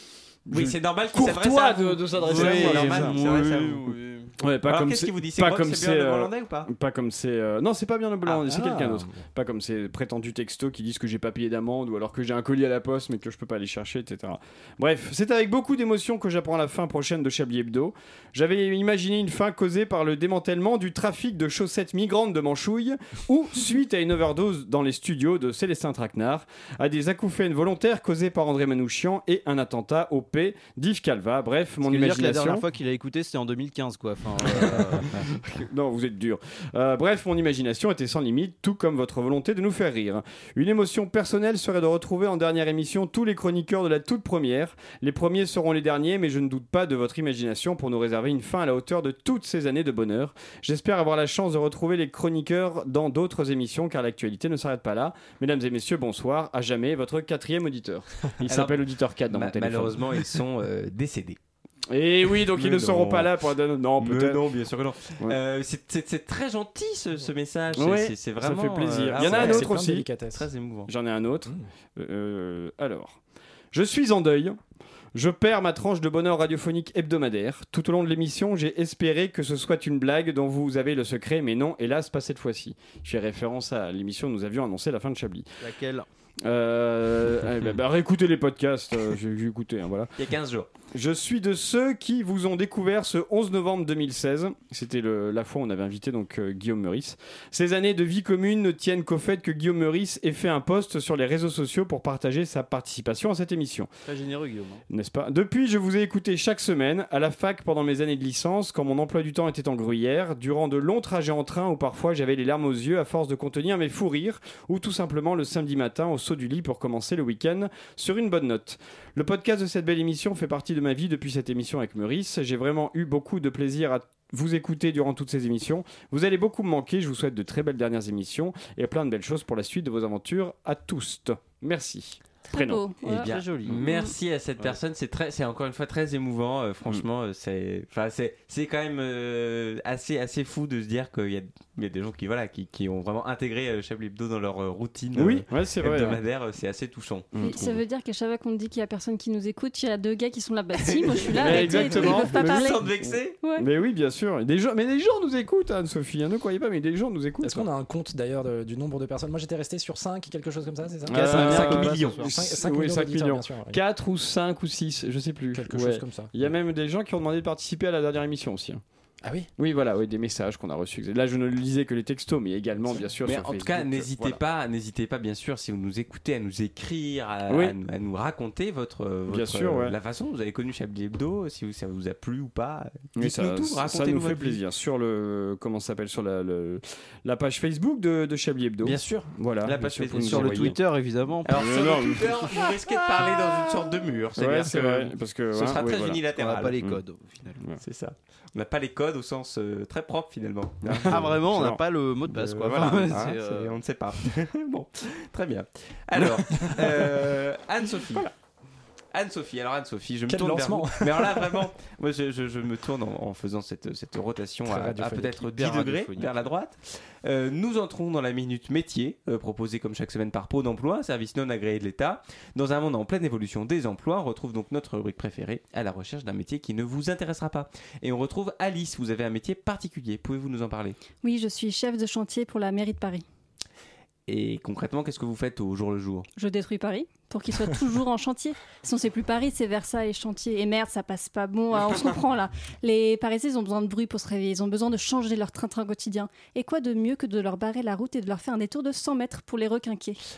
Oui, je- c'est normal qu'il s'adresse courtois à de, vous. de s'adresser Oui, à moi. c'est normal, c'est vrai, c'est à vous. Ouais, pas Alors, comme qu'est-ce c'est- qu'il vous dit C'est pas Grock, comme c'est bien c'est le euh, Hollandais ou pas Pas comme c'est euh, non, c'est pas bien le blanc, c'est Ah. quelqu'un d'autre. Pas comme ces prétendus textos qui disent que j'ai pas payé d'amende ou alors que j'ai un colis à la poste mais que je peux pas aller chercher, etc. Bref, c'est avec beaucoup d'émotion que j'apprends la fin prochaine de Chablis Hebdo. J'avais imaginé une fin causée par le démantèlement du trafic de chaussettes migrantes de Manchouille ou suite à une overdose dans les studios de Célestin Traquenard, à des acouphènes volontaires causés par André Manouchian et un attentat au P d'Yves Calva. Bref, mon Ce qui veut dire que la imagination. dernière fois qu'il a écouté, c'était en 2015, quoi. Enfin, euh, Non, vous êtes dur. Euh, bref, mon imagination était sans limite, tout comme votre volonté de nous faire rire. Une émotion personnelle serait de retrouver en dernière émission tous les chroniqueurs de la toute première. Les premiers seront les derniers, mais je ne doute pas de votre imagination pour nous réserver une fin à la hauteur de toutes ces années de bonheur. J'espère avoir la chance de retrouver les chroniqueurs dans d'autres émissions, car l'actualité ne s'arrête pas là. Mesdames et messieurs, bonsoir. À jamais, votre quatrième auditeur. Il Alors, s'appelle Auditeur 4 dans Ma- mon téléphone. malheureusement, ils sont euh, décédés. Et oui, donc ils Mais ne seront non. pas là pour... Non, peut-être. Oh, non, bien sûr que non. Ouais. Euh, c'est- c'est c'est très gentil ce, ce message. C'est- Ouais, c'est- c'est ça vraiment. fait plaisir. euh, Il y en a ah, un c'est autre aussi. Très émouvant. J'en ai un autre. Euh, alors, je suis en deuil. Je perds ma tranche de bonheur radiophonique hebdomadaire. Tout au long de l'émission, j'ai espéré que ce soit une blague dont vous avez le secret, mais non, hélas, pas cette fois-ci. Je fais référence à l'émission où nous avions annoncé la fin de Chablis. laquelle Euh, eh ben, bah, réécoutez les podcasts, euh, j'ai j'ai écouté, hein, voilà. Il y a 15 jours. Je suis de ceux qui vous ont découvert ce 11 novembre 2016. C'était le- la fois où on avait invité donc euh, Guillaume Meurice. Ces années de vie commune ne tiennent qu'au fait que Guillaume Meurice ait fait un post sur les réseaux sociaux pour partager sa participation à cette émission Très généreux, Guillaume. hein. n'est-ce pas Depuis, je vous ai écouté chaque semaine, à la fac pendant mes années de licence, quand mon emploi du temps était en gruyère, durant de longs trajets en train où parfois j'avais les larmes aux yeux à force de contenir mes fous rires, ou tout simplement le samedi matin au saut du lit pour commencer le week-end sur une bonne note. Le podcast de cette belle émission fait partie de ma vie depuis cette émission avec Meurice. J'ai vraiment eu beaucoup de plaisir à vous écouter durant toutes ces émissions. Vous allez beaucoup me manquer, je vous souhaite de très belles dernières émissions et plein de belles choses pour la suite de vos aventures à tous. Merci. Très Prénom. beau. Eh Voilà. bien, très joli. Merci à cette Ouais. personne. C'est très, c'est encore une fois très émouvant. euh, franchement, Mm. euh, c'est, enfin, c'est, c'est quand même euh, assez, assez fou de se dire qu'il y a, il y a des gens qui, voilà, qui, qui ont vraiment intégré euh, Chablis Hebdo dans leur euh, routine euh, Oui, ouais, c'est vrai. hebdomadaire. euh, C'est assez touchant. Oui, ça veut dire qu'à chaque fois qu'on dit qu'il y a personne qui nous écoute, il y a deux gars qui sont là-bas. Si, moi je suis là, Mais arrêtez, exactement. ils peuvent pas Ah, Mais parler. Allez. Sans te vexer. Ouais. Mais oui, bien sûr. Des gens, mais des gens nous écoutent, Anne-Sophie. hein, ne croyez pas, mais des gens nous écoutent. Est-ce qu'on a un compte d'ailleurs de- du nombre de personnes Moi j'étais resté sur 5, quelque chose comme ça, c'est ça Euh, cinq millions. Cinq- cinq Oui, millions cinq d'auditeurs, millions. bien sûr, oui. 4 ou 5 ou 6, je sais plus. Quelque Ouais. chose comme ça. Il y a même des gens qui ont demandé de participer à la dernière émission aussi. hein. Ah oui Oui, voilà, oui, des messages qu'on a reçus. Là, je ne lisais que les textos, mais également, bien sûr. Mais sur en tout Facebook, cas, euh, n'hésitez voilà. pas, n'hésitez pas, bien sûr, si vous nous écoutez, à nous écrire, à, Oui. à nous- à nous raconter votre, euh, Bien votre, sûr, euh, ouais. la façon dont vous avez connu Chablis Hebdo, si vous- ça vous a plu ou pas. Oui, Dites-nous ça, tout, ça racontez-nous nous fait votre vie. plaisir. Sur le. Comment ça s'appelle Sur la, le- la page Facebook de, de Chablis Hebdo. Bien sûr. Voilà. La page Bien sûr, Facebook. vous nous Sur le envoyez. Twitter, évidemment. Alors Euh, sur non, le Twitter, vous risquez de parler dans une sorte de mur. Ouais, C'est-à-dire c'est que vrai. Parce que. Ce hein, sera oui, voilà. très on n'a unilatéral. pas les Mm. codes, au final. C'est ça. On n'a pas les codes au sens euh, très propre finalement. Ah, vraiment, on n'a Excellent. pas le mot de passe, Euh, quoi. voilà, Enfin, hein, c'est, euh, c'est- On ne sait pas. bon, très bien. Alors, euh, Anne-Sophie. Anne-Sophie, alors Anne-Sophie, je me Quel tourne vers lancement. vous. Mais alors là, vraiment, moi, je, je- je me tourne en, en faisant cette, cette rotation Très à- à, radiophonique. peut-être 10 Hyper degrés radiophonique. vers la droite. Euh, nous entrons dans la minute métier, euh, proposée comme chaque semaine par Pôle emploi, service non agréé de l'État. Dans un monde en pleine évolution des emplois, on retrouve donc notre rubrique préférée, à la recherche d'un métier qui ne vous intéressera pas. Et on retrouve Alice, vous avez un métier particulier, pouvez-vous nous en parler Oui, je suis chef de chantier pour la mairie de Paris. Et concrètement, qu'est-ce que vous faites au jour le jour Je détruis Paris pour qu'il soit toujours en chantier. Sinon, c'est plus Paris, c'est Versailles, chantier. Et merde, ça passe pas bon. Ah, on se comprend là. Les Parisiens, ils ont besoin de bruit pour se réveiller. Ils ont besoin de changer leur train-train quotidien. Et quoi de mieux que de leur barrer la route et de leur faire un détour de 100 mètres pour les requinquer